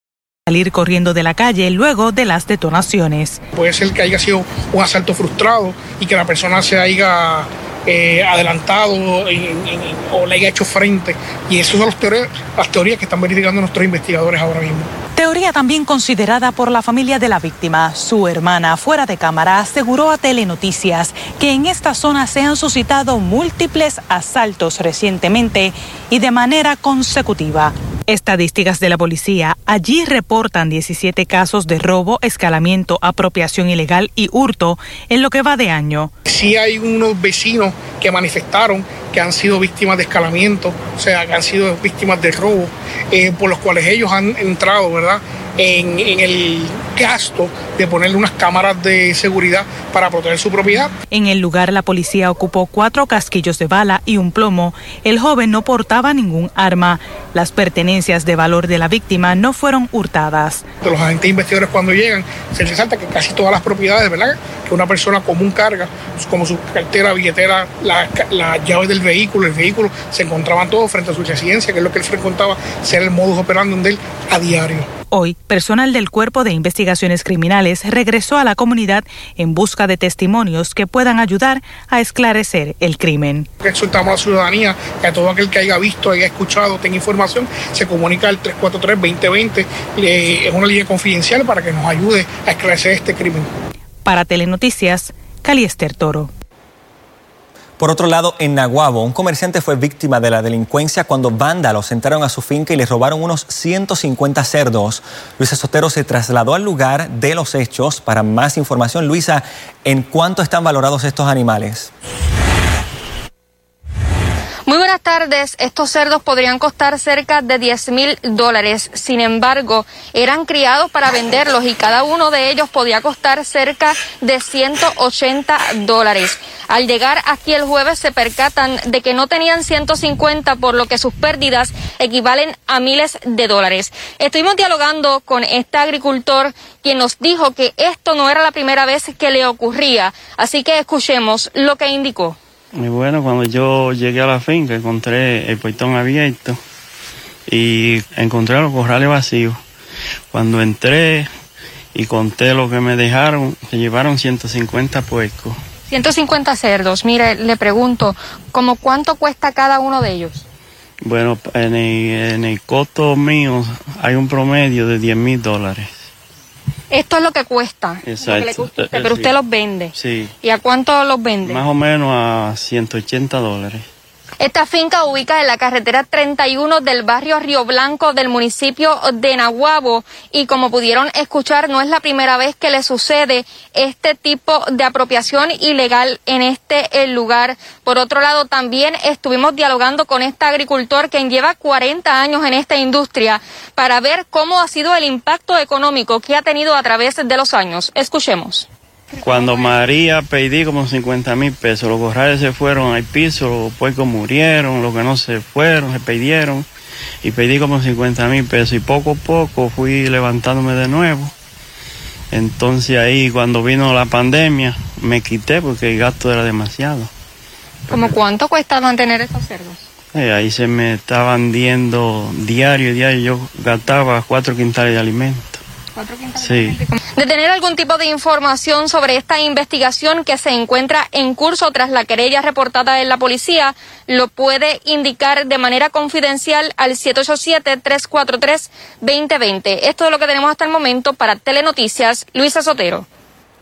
salir corriendo de la calle luego de las detonaciones. Puede ser que haya sido un asalto frustrado y que la persona se haya eh, adelantado o le haya hecho frente. Y esas son las teorías, las teorías que están verificando nuestros investigadores ahora mismo. Teoría también considerada por la familia de la víctima. Su hermana, fuera de cámara, aseguró a Telenoticias que en esta zona se han suscitado múltiples asaltos recientemente y de manera consecutiva. Estadísticas de la policía allí reportan 17 casos de robo, escalamiento, apropiación ilegal y hurto en lo que va de año. Sí hay unos vecinos que manifestaron que han sido víctimas de escalamiento, o sea, que han sido víctimas de robo, eh, por los cuales ellos han entrado, ¿verdad? guerra En, en, el gasto de ponerle unas cámaras de seguridad para proteger su propiedad. En el lugar la policía ocupó cuatro casquillos de bala y un plomo. El joven no portaba ningún arma. Las pertenencias de valor de la víctima no fueron hurtadas. De los agentes investigadores cuando llegan se resalta que casi todas las propiedades, ¿verdad? Que una persona común carga, como su cartera, billetera, las la llaves del vehículo, el vehículo, se encontraban todos frente a su residencia, que es lo que él frecuentaba ser el modus operandi de él a diario. Hoy, personal del Cuerpo de Investigaciones Criminales regresó a la comunidad en busca de testimonios que puedan ayudar a esclarecer el crimen. Exhortamos a la ciudadanía que a todo aquel que haya visto, haya escuchado, tenga información, se comunica al 343-2020. Eh, es una línea confidencial para que nos ayude a esclarecer este crimen. Para Telenoticias, Caliester Toro. Por otro lado, en Naguabo, un comerciante fue víctima de la delincuencia cuando vándalos entraron a su finca y le robaron unos 150 cerdos. Luisa Sotero se trasladó al lugar de los hechos para más información. Luisa, ¿en cuánto están valorados estos animales? Tardes. Estos cerdos podrían costar cerca de 10 mil dólares. Sin embargo, eran criados para venderlos y cada uno de ellos podía costar cerca de 180 dólares. Al llegar aquí el jueves se percatan de que no tenían 150, por lo que sus pérdidas equivalen a miles de dólares. Estuvimos dialogando con este agricultor quien nos dijo que esto no era la primera vez que le ocurría. Así que escuchemos lo que indicó. Y bueno, cuando yo llegué a la finca encontré el portón abierto y encontré los corrales vacíos. Cuando entré y conté lo que me dejaron, se llevaron 150 puercos. 150 cerdos. Mire, le pregunto, ¿cómo cuánto cuesta cada uno de ellos? Bueno, en el, en el costo mío hay un promedio de 10 mil dólares. Esto es lo que cuesta. lo que le Exacto. cuesta a usted, pero sí. usted los vende. Sí, ¿Y a cuánto los vende? más o menos a 180 dólares. Esta finca ubica en la carretera 31 del barrio Río Blanco del municipio de Nahuabo y como pudieron escuchar no es la primera vez que le sucede este tipo de apropiación ilegal en este eh, lugar. Por otro lado también estuvimos dialogando con este agricultor quien lleva 40 años en esta industria para ver cómo ha sido el impacto económico que ha tenido a través de los años. Escuchemos. Cuando María pedí como 50 mil pesos, los corrales se fueron al piso, los puercos murieron, los que no se fueron, se perdieron, y pedí como 50 mil pesos, y poco a poco fui levantándome de nuevo. Entonces ahí cuando vino la pandemia me quité porque el gasto era demasiado. ¿Cómo cuánto cuesta mantener estos cerdos? Eh, ahí se me estaban diendo diario, diario, yo gastaba cuatro quintales de alimento. Sí. De tener algún tipo de información sobre esta investigación que se encuentra en curso tras la querella reportada en la policía, lo puede indicar de manera confidencial al 787-343-2020. Esto es lo que tenemos hasta el momento para Telenoticias. Luisa Sotero.